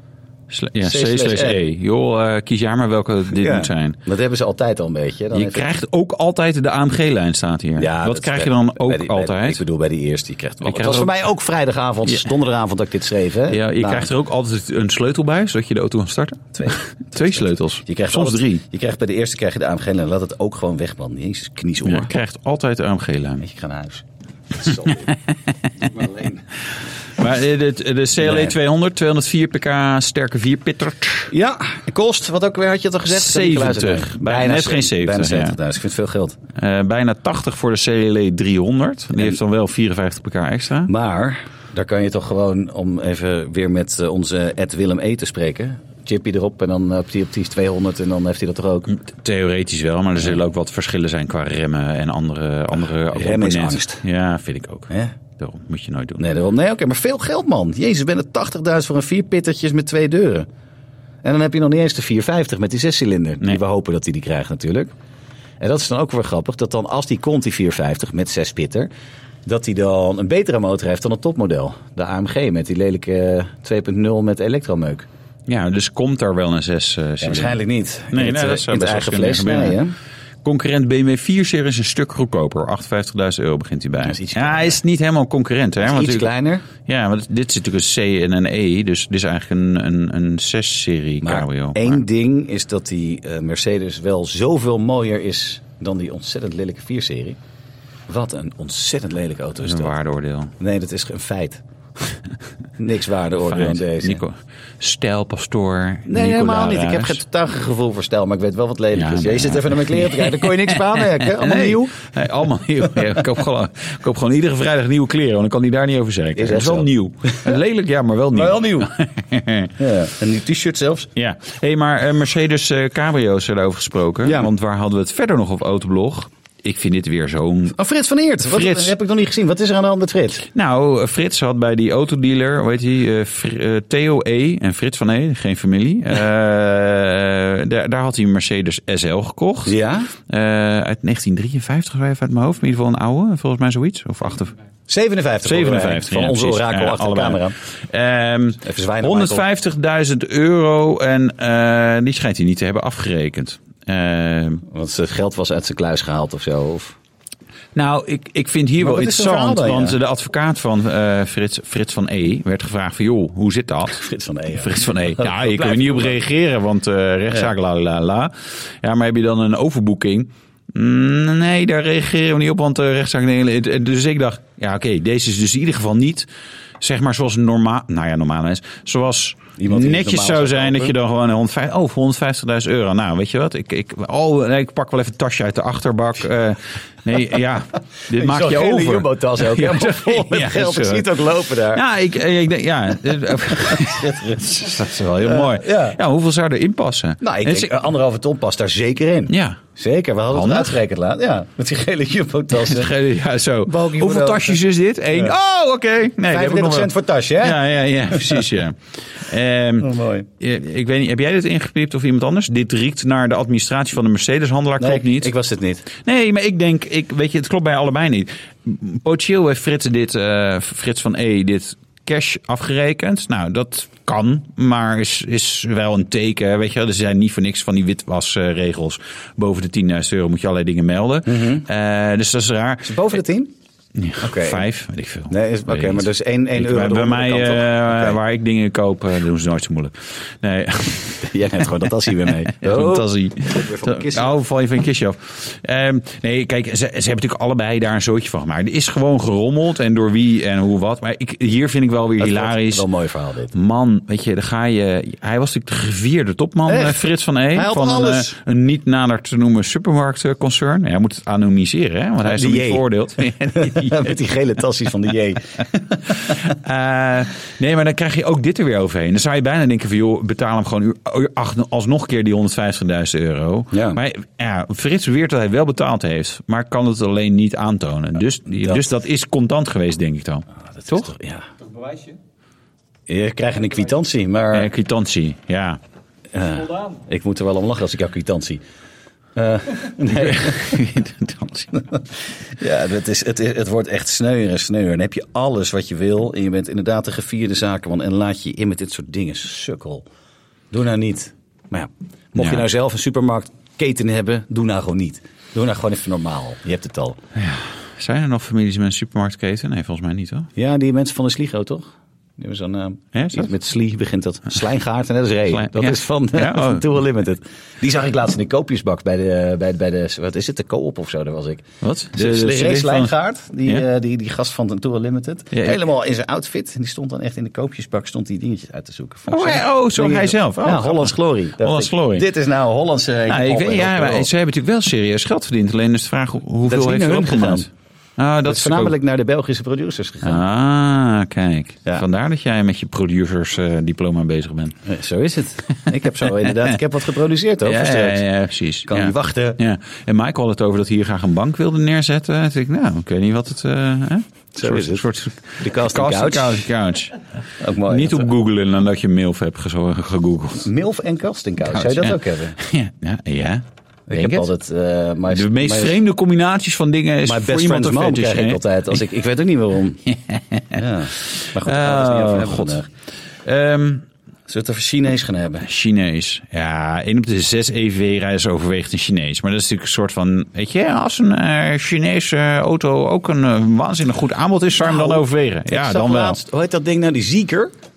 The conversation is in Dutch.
Sla- ja, C C slash slash E. E. Joh, eh, kies jij maar welke dit moet zijn. Dat hebben ze altijd al een beetje. Dan Je heeft het- krijgt ook altijd de AMG-lijn staat hier. Ja, dat is krijg je bij- dan bij ook die- bij- Ik altijd. bedoel, bij die eerste. Die krijgt, het krijg was ook- voor mij ook vrijdagavond, donderdagavond dat ik dit schreef. Hè? Ja, je Nou, krijgt er ook altijd een sleutel bij, zodat je de auto kan starten. twee. Twee sleutels. Je krijgt Soms altijd- drie. Je krijgt bij de eerste krijg je de AMG en laat het ook gewoon weg, man. Jezus, kniezoor. Ja, je krijgt altijd de AMG-lijn. Ik ga naar huis. Sorry. Doe maar alleen. Maar eh, de, de CLE Nee. 200, 204 pk, sterke vierpitter. Ja, kost, wat ook weer had je het al gezegd? 70. Bijna net geen 70, Bijna ja. 70.000, ik vind het veel geld. Eh, bijna 80 voor de CLE 300. Die heeft dan wel 54 pk extra. Maar daar kan je toch gewoon, om even weer met eh, onze Ed Willem E te spreken. Chippy erop en dan eh, op die, op die 200 en dan heeft hij dat toch ook. Theoretisch wel, maar er zullen ook wat verschillen zijn qua remmen en andere andere is componenten. angst. Ja, vind ik ook. Hè? Daarom moet je nooit doen. Nee, daarom- nee oké, maar veel geld man. Jezus, ben het 80.000 voor een vier pittertjes met twee deuren. En dan heb je nog niet eens de 450 met die zescilinder. Die Nee. we hopen dat hij die krijgt natuurlijk. En dat is dan ook weer grappig, dat dan als die komt, die 450 met zes pitter... dat hij dan een betere motor heeft dan het topmodel. De AMG met die lelijke eh, 2.0 met elektromeuk. Ja, dus komt daar wel een 6 eh Ja, cilinder. waarschijnlijk niet. Nee, in nee, dat het, eh, zou in best het eigen wel kunnen vlees. Nee, hè? gebeuren. Concurrent BMW 4-serie is een stuk goedkoper. 58.000 euro begint hij bij. is iets ja, hij is niet helemaal een concurrent. Hè? Iets u- kleiner. Ja, want dit zit natuurlijk een C en een E. Dus dit is eigenlijk een, een, een 6-serie Maar cabrio. één ding is dat die eh, Mercedes wel zoveel mooier is dan die ontzettend lelijke 4-serie. Wat een ontzettend lelijke auto dat is is een dat. waardeoordeel. Nee, dat is een feit. Niks waardeoordeel aan Fijn. deze. Nico, stijlpastoor. Nee, Nico helemaal niet. Lara. Ik heb geen totaal geen gevoel voor stijl, maar ik weet wel wat lelijk Ja, is. maar- Je zit even naar mijn kleren te kijken, daar kon je niks van aanmerken. Allemaal Nee. nieuw. Nee, allemaal nieuw. Ja, ik, koop gewoon, ik koop gewoon iedere vrijdag nieuwe kleren, want dan kan hij daar niet over zeggen. Is echt Het is wel zo. nieuw. Lelijk, ja, maar wel nieuw. Maar wel nieuw. Ja. Een nieuw t-shirt zelfs. Ja, hey, maar eh, Mercedes eh cabrio's erover gesproken. Ja. Want waar hadden we het verder nog op Autoblog? Ik vind dit weer zo'n... Oh, Frits van Eert. Wat Frits. heb ik nog niet gezien. Wat is er aan de hand met Frits? Nou, eh, Frits had bij die autodealer, hoe heet die, eh, Fr- eh, Theo E. en Frits van E, geen familie. Eh, daar, daar had hij een Mercedes SL gekocht. Ja? Eh, uit 1953, zo even uit mijn hoofd. In ieder geval een oude, volgens mij zoiets. Of achter, 57. horen wij. 57. Van ja, onze precies. orakel Ja, achter allebei. de camera. Ehm, Even zwijnen, 150.000 euro en eh, die schijnt hij niet te hebben afgerekend. Ehm, Want het geld was uit zijn kluis gehaald of zo. Of... nou, ik, ik vind hier Maar wel wat is er voor interessant, verhaal dan, want ja? de advocaat van eh, Frits, Frits van E. werd gevraagd van, joh, hoe zit dat? Frits van E. Frits van E. Ja, je blijft kan er niet op reageren, want eh, rechtszaak, la la la. Ja, maar heb je dan een overboeking? Mm, Nee, daar reageren we niet op, want de rechtszaak... nee, nee, het- Dus ik dacht, ja oké, deze is dus in ieder geval niet... zeg maar zoals normaal... Nou ja, normaal is. Zoals Iemand die het netjes normaal zou zou zijn dat kopen. je dan gewoon... 150, oh, voor 150.000 euro. Nou, weet je wat? Ik, ik, oh, nee, ik pak wel even een tasje uit de achterbak. Eh, nee, ja, dit maak je Zo'n gele over. Jumbo-tas ook. Ja, Helemaal vol met ja, geld. Ik zo. zie het ook lopen daar. Ja, ik, eh, ik denk, ja. dat is wel heel mooi. Eh, ja. Ja. hoeveel zou erin passen? Nou, ik Het is- denk, eh, anderhalve ton past daar zeker in. Ja. Zeker, we hadden Handig. het uitgerekend laat. Ja, met die gele jumbo-tassen. eh, Ja, zo. Balkie voor Hoeveel de- tasjes is dit? Eén. Ja. Oh, oké. Nee, die heb ik 35 nog wel. cent voor tasje, hè? Ja, ja, ja, precies, ja. Ehm, Oh, mooi. ja, ik weet niet, heb jij dit ingepiept of iemand anders? Dit riekt naar de administratie van de Mercedes-handelaar, klopt ik- niet. Ik was het niet. Nee, maar ik denk, ik, weet je, het klopt bij allebei niet. Potentieel heeft Frits, dit, eh, Frits van E dit cash afgerekend. Nou, dat kan, maar is, is wel een teken. Weet je, wel. er zijn niet voor niks van die witwasregels. Boven de 10.000 euro moet je allerlei dingen melden. Mhm. Eh, dus dat is raar. Boven de 10? Oké. Vijf, weet ik veel. Nee, is- Ik oké, weet niet. maar dus één- één Ik- euro Bij, de bij mij, onderkant, toch? eh, Oké. waar ik dingen koop, eh, doen ze nooit zo moeilijk. Nee. Jij neemt gewoon dat tasje weer mee. Ja, Oh. zo'n tassie. weer van een kistje. Oh, val je van een kistje af. Ehm, nee, kijk, ze, ze hebben natuurlijk allebei daar een zootje van gemaakt. Er is gewoon gerommeld en door wie en hoe wat. Maar ik, hier vind ik wel weer Dat is hilarisch. Wel een mooi verhaal dit. Man, weet je, dan ga je. Hij was natuurlijk de gevierde topman, Echt? eh, Frits van E. Hij had Van een, alles. eh, een niet nader te noemen supermarktconcern. Ja, hij moet het anonimiseren, hè, want hij is Die nog J. niet veroordeeld. met die gele tassies van de J. Eh, nee, maar dan krijg je ook dit er weer overheen. Dan zou je bijna denken van, joh, betaal hem gewoon uur, uur acht, alsnog een keer die 150.000 euro. Ja. Maar ja, Frits beweert dat hij wel betaald heeft, maar kan het alleen niet aantonen. Dus dat, dat- dus dat is contant geweest, denk ik dan. Dat Toch? Is toch ja. Je krijgt een kwitantie, maar Eh, kwitantie, ja. ik moet er wel om lachen als ik jouw kwitantie. Eh, nee. Dat- Ja, het, is, het, is- het wordt echt sneuwer en sneuwer. Dan heb je alles wat je wil. En je bent inderdaad de gevierde zakenman. En laat je je in met dit soort dingen. Sukkel. Doe nou niet. Maar ja, mocht Ja. je nou zelf een supermarktketen hebben, doe nou gewoon niet. Doe nou gewoon even normaal. Je hebt het al. Zijn er nog families met een supermarktketen? Nee, volgens mij niet hoor. Ja, die mensen van de Sligo, toch? Die hebben zo'n... eh, Ja, is iets dat? met Slie begint dat. Slijngaard en dat is Ray. Slijn- dat ja. is van, eh, Ja, oh. van Tour Limited. Die zag ik laatst in de koopjesbak bij de, eh, bij, bij de... Wat is het? De co-op of zo, daar was ik. Wat? De, de, CD Ray van- Slijngaard, die, Ja? eh, die, die gast van Tour Limited. Ja, ja. Helemaal in zijn outfit. En die stond dan echt in de koopjesbak stond die dingetjes uit te zoeken. Vond ik Oh, zo- hij- oh, zo dingen- hij zelf. Oh, ja, grappig. Hollands Glory. dacht Hollands ik. Glory. Dit is nou Hollandse... Nou, ik hip-hop weet, en ja, rock'n'roll. maar ze hebben natuurlijk wel serieus geld verdiend. Alleen is de vraag hoe- Dat is hoeveel niet heeft naar erop hun gedaan. gedaan. Ah, dat, Dat is is ook- voornamelijk naar de Belgische producers gegaan. Ah, kijk. Ja. Vandaar dat jij met je producers-diploma bezig bent. Eh, Zo is het. Ik heb zo inderdaad, ik heb wat geproduceerd ook. ja, ja, versterkt. ja, precies. Kan ja. niet wachten. Ja. En Mike had het over dat hij hier graag een bank wilde neerzetten. Toen dacht ik, nou, ik weet niet wat het... eh, hè? Een is het. soort De casting casting couch. couch. couch. Ook mooi. Niet op googlen nadat je MILF hebt gezo- gegoogeld. Milf en casting couch. Zou je dat Ja. ook hebben? Ja, ja. ja. Ik Denk heb het. altijd... eh, my, De meest my- vreemde combinaties van dingen is My voor best iemand friend's een mom fetish. krijg ik hè? altijd. Als ik, ik weet ook niet waarom. ja. Maar goed, daar gaan we het niet over Oh, hebben god. vandaag. Zullen Ehm, we het over Chinees gaan hebben? Chinees. Ja, één op de zes EV-reizigers overweegt een Chinees. Maar dat is natuurlijk een soort van... Weet je, als een eh, Chinese auto ook een eh, waanzinnig goed aanbod is... zou je hem dan Nou, overwegen. Ja, Ik zag dan wel. laatst- hoe heet dat ding nou? Die zieker.